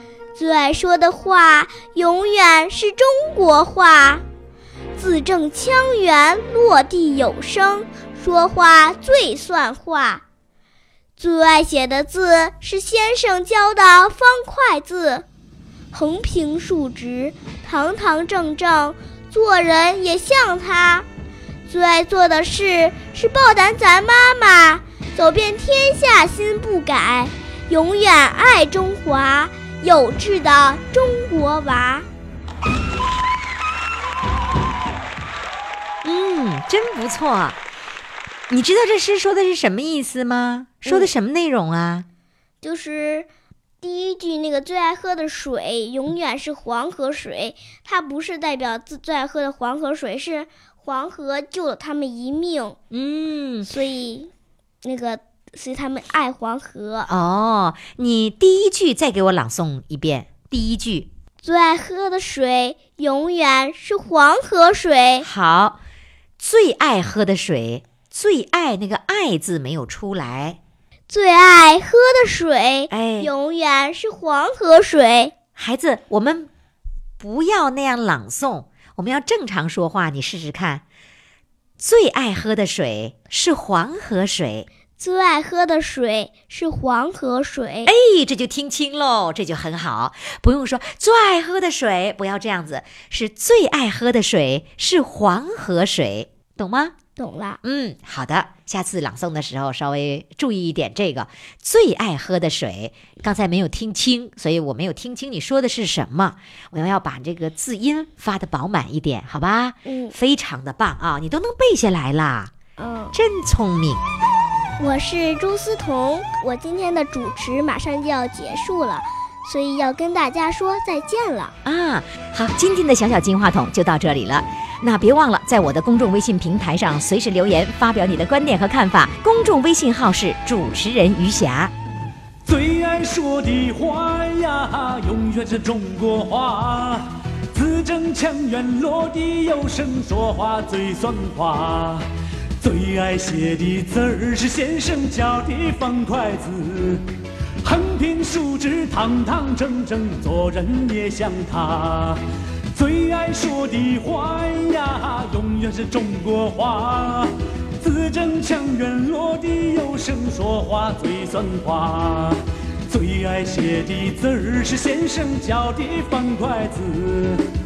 最爱说的话永远是中国话。字正腔圆，落地有声，说话最算话。最爱写的字是先生教的方块字，横平竖直，堂堂正正，做人也像他。最爱做的事是报答咱妈妈，走遍天下心不改，永远爱中华，有志的中国娃。嗯，真不错。你知道这诗说的是什么意思吗？说的什么内容啊？就是第一句那个最爱喝的水永远是黄河水，它不是代表自最爱喝的黄河水，是黄河救了他们一命，嗯，所以那个所以他们爱黄河。哦，你第一句再给我朗诵一遍。第一句最爱喝的水永远是黄河水，好，最爱喝的水，最爱那个“爱”字没有出来。最爱喝的水哎，永远是黄河水。孩子，我们不要那样朗诵，我们要正常说话。你试试看，最爱喝的水是黄河水，最爱喝的水是黄河水。哎，这就听清喽，这就很好，不用说最爱喝的水，不要这样子，是最爱喝的水是黄河水，懂吗？懂了，嗯，好的，下次朗诵的时候稍微注意一点这个最爱喝的水。刚才没有听清，所以我没有听清你说的是什么。我们要把这个字音发的饱满一点，好吧？嗯非常的棒啊，你都能背下来啦，嗯，真聪明。我是朱思彤，我今天的主持马上就要结束了，所以要跟大家说再见了。啊，好，今天的小小金话筒就到这里了。那别忘了在我的公众微信平台上随时留言，发表你的观点和看法。公众微信号是主持人余霞。最爱说的话呀，永远是中国话。字正腔圆，落地有声，说话最算话。最爱写的字儿是先生教的方块字，横平竖直，堂堂正正，做人也像他。最爱说的话呀，永远是中国话。字正腔圆，落地有声，说话最算话。最爱写的字儿是先生教的方块字，